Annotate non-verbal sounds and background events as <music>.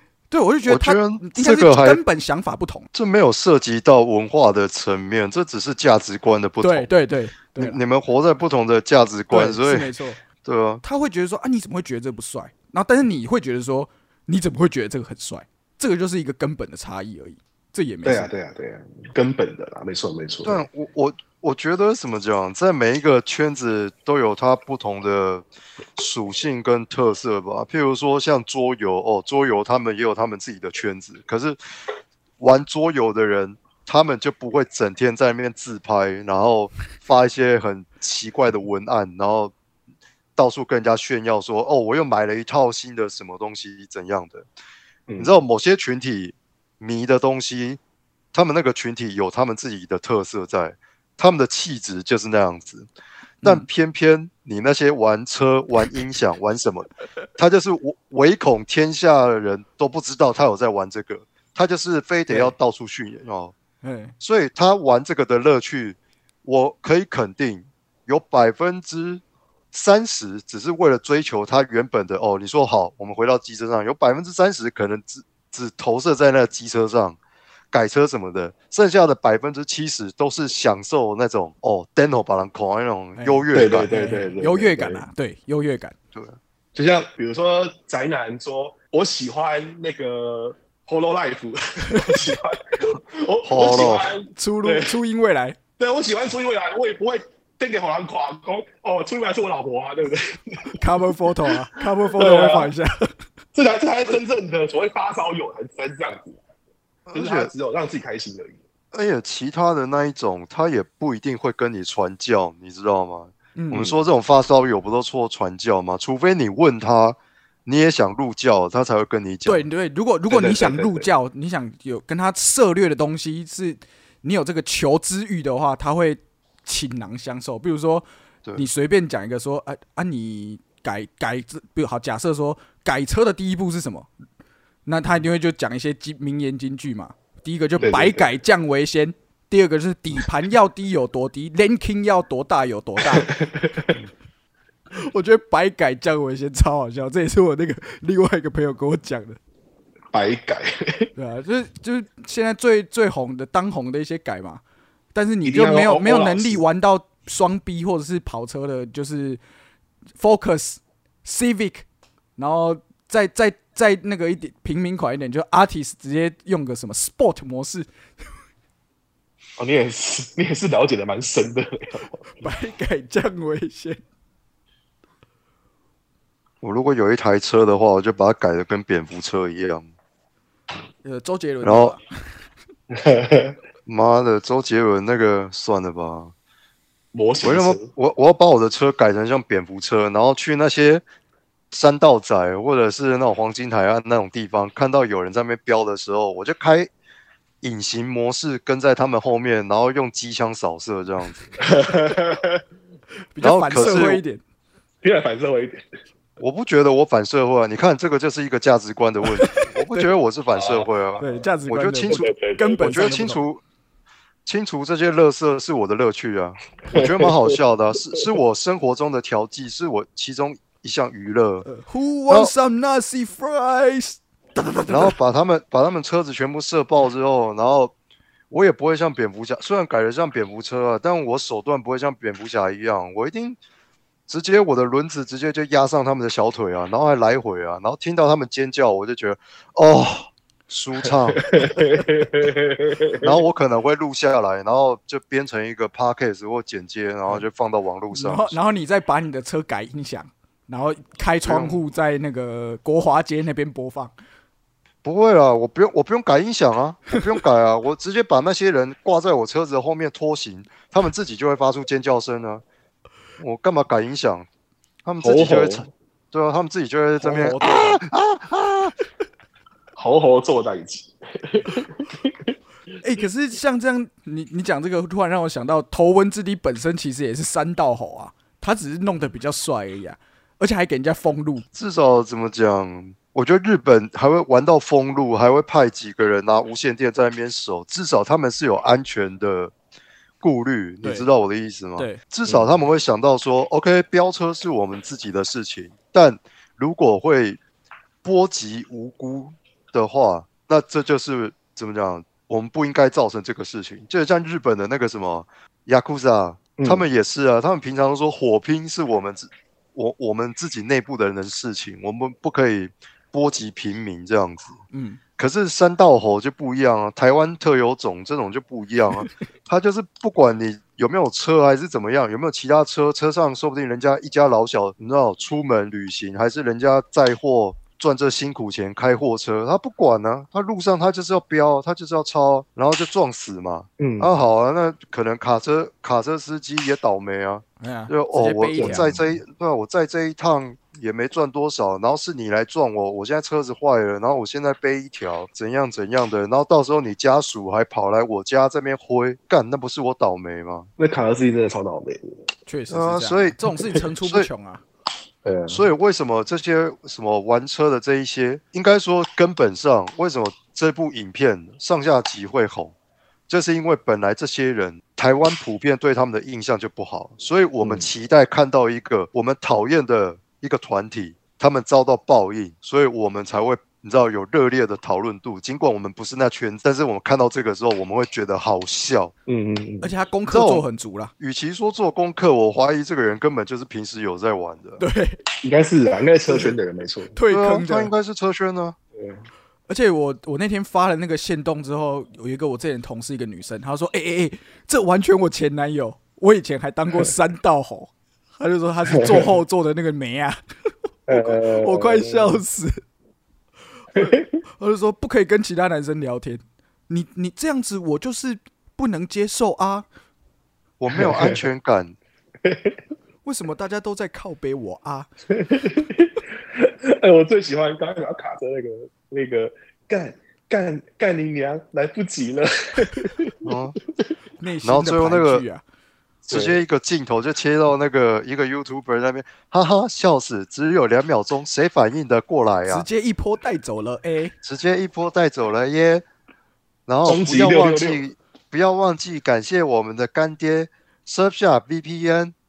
对，我就觉得我他觉得应该是这个还根本想法不同。这没有涉及到文化的层面，这只是价值观的不对同。对对你对啦，你们活在不同的价值观，对所是以没错。对啊，他会觉得说啊，你怎么会觉得这不帅？然后但是你会觉得说，你怎么会觉得这个很帅？这个就是一个根本的差异而已，这也没对什啊么。对啊对啊，根本的啦，没错没错，但我我我觉得怎么讲，在每一个圈子都有它不同的属性跟特色吧。譬如说像桌游哦，桌游他们也有他们自己的圈子，可是玩桌游的人，他们就不会整天在那边自拍，然后发一些很奇怪的文案，然后到处跟人家炫耀说哦，我又买了一套新的什么东西怎样的。嗯你知道某些群体迷的东西，他们那个群体有他们自己的特色在，他们的气质就是那样子。但偏偏你那些玩车、玩音响、玩什么，他就是唯唯恐天下的人都不知道他有在玩这个，他就是非得要到处训言哦。哎，所以他玩这个的乐趣，我可以肯定有百分之三十只是为了追求他原本的哦。你说好，我们回到机车上，有百分之三十可能只只投射在那个机车上改车什么的，剩下的百分之七十都是享受那种哦 d e n o 把人狂那种哎优越对感。对对对哎对，优越对感啊，对，优越感。就像比如说宅男说，我喜欢那个 Holo Life，我 <laughs> 喜欢我我喜欢，出路对初音未 <laughs> 来，对我喜欢初音未来，我也不会登给好难夸，说哦初音未来是我老婆啊，对不 <laughs> 对？ cover photo 啊，cover 对 photo 啊会放一下。 <laughs> 这才这才是真正的所谓发烧友才才是这样子，就是他而且只有让自己开心而已。而且哎其他的那一种，他也不一定会跟你传教，你知道吗？我们嗯，说这种发烧友不都说传教吗？除非你问他，你也想入教，他才会跟你讲。对对，如果如果对对你想对对入教，你想有跟他涉略的东西，是你有这个求知欲的话，他会倾囊相授。比如说对，你随便讲一个说，啊啊，你改改这，比如好，假设说改车的第一步是什么？那他一定会就讲一些金名言金句嘛。第一个就对对百对改降为先，第二个就是底盘要低有多低，ranking 要多大有多大。 <laughs> 我觉得百改降为先超好笑，这也是我那个另外一个朋友跟我讲的。白改，对啊，就是就是现在最最红的当红的一些改嘛，但是你一就定要没有欧没有欧老能力师玩到双 B 或者是跑车的，就是 Focus、Civic，然后再再再那个一点平民款一点，就 Artist 直接用个什么 Sport 模 <laughs> 嗯式， <laughs> 哦，你也是你也是了解的蛮深的。百改降为先。我如果有一台车的话，我就把它改的跟蝙蝠车一样。呃，周杰伦的然后吧，妈的，周杰伦那个算了吧。模型我要车么我我要把我的车改成像蝙蝠车，然后去那些山道仔或者是那种黄金海岸那种地方，看到有人在那边飙的时候，我就开隐形模式跟在他们后面，然后用机枪扫射这样子。比较后反可社是会一点。偏反社会一点。我不觉得我反社会啊，你看这个就是一个价值观 <laughs> 的问题。我不觉得我是反社会啊，对价值我观就的清不楚对对对根我本觉上得就清不同除清除这些垃圾是我的乐 <laughs> 趣啊，我觉得蛮好笑的啊、是是我生活中的调剂，是我其中一项娱乐。呃，Who wants some Nazi fries？ <laughs> 然后把他们把他们车子全部射爆之后，然后我也不会像蝙蝠侠，虽然改的像蝙蝠车啊，但我手段不会像蝙蝠侠一样，我一定直接我的轮子直接就压上他们的小腿啊，然后还来回啊，然后听到他们尖叫，我就觉得哦舒畅，然后我可能会录下来，然后就编成一个 podcast 或剪接，然后就放到网络上然。后然后你再把你的车改音响，然后开窗户在那个国华街那边播放。不会啦，我不用，我不用改音响啊，我不用改啊， <laughs> 我直接把那些人挂在我车子的后面拖行，他们自己就会发出尖叫声啊。我干嘛改音响？他们自己就会吼吼，对啊，他们自己就会在那边啊哦哦对猴猴坐在一起，哎，可是像这样，你你讲这个，突然让我想到，头文字 D 本身其实也是三道猴啊，他只是弄得比较帅而已啊，而且还给人家封路。至少怎么讲？我觉得日本还会玩到封路，还会派几个人拿啊无线电在那边守，至少他们是有安全的顾虑，对你知道我的意思吗？对，至少他们会想到说、o k 飙车是我们自己的事情，但如果会波及无辜的话，那这就是怎么讲？我们不应该造成这个事情。就像日本的那个什么雅库扎，嗯他们也是啊，他们平常都说火拼是我们自我我们自己内部的人的事情，我们不可以波及平民这样子。嗯，可是山道猴就不一样啊，台湾特有种这种就不一样啊，它就是不管你有没有车还是怎么样，有没有其他车，车上说不定人家一家老小，你知道出门旅行还是人家载货赚这辛苦钱开货车，他不管呢、他路上他就是要飙，他就是要超啊，然后就撞死嘛。嗯啊好啊，那可能卡车卡车司机也倒霉啊，哎呀，就直哦接我背一我条在这一对啊，我在这一趟也没赚多少，然后是你来撞我，我现在车子坏了，然后我现在背一条怎样怎样的，然后到时候你家属还跑来我家这边挥，干那不是我倒霉吗？那卡车司机真的超倒霉的。确实是这呃样，所以这种事情层出不所以穷啊。对啊，所以为什么这些什么玩车的这一些，应该说根本上为什么这部影片上下集会红，就是因为本来这些人台湾普遍对他们的印象就不好，所以我们嗯期待看到一个我们讨厌的一个团体，他们遭到报应，所以我们才会。你知道有热烈的讨论度，尽管我们不是那圈子，但是我们看到这个时候，我们会觉得好笑。嗯嗯而嗯，且他功课这种做很足啦。与其说做功课，我怀疑这个人根本就是平时有在玩的，对，应该是啊，应该是车圈的人没错。退对啊坑，他应的。该是车圈呢、对，而且我我那天发了那个线动之后，有一个我之前的同事一个女生，她说：“哎哎哎，这完全我前男友，我以前还当过三道猴。” <laughs> 她就说她是坐后座的那个 <laughs> 梅啊，呃，哦我快笑死。我就说不可以跟其他男生聊天，你你这样子我就是不能接受啊！我没有安全感，为什么大家都在靠背我啊？哎，我最喜欢刚刚讲卡车那个那个干干干你娘，来不及了。嗯，内心然后的最后那排个拒啊，直接一个镜头就切到那个一个 YouTuber 那边，哈哈，笑死，只有两秒钟，谁反应的过来直啊？接一波带走了。哎，直接一波带走了耶！然后不终极要忘666记，不要忘记感谢我们的干爹 Surfshark VPN，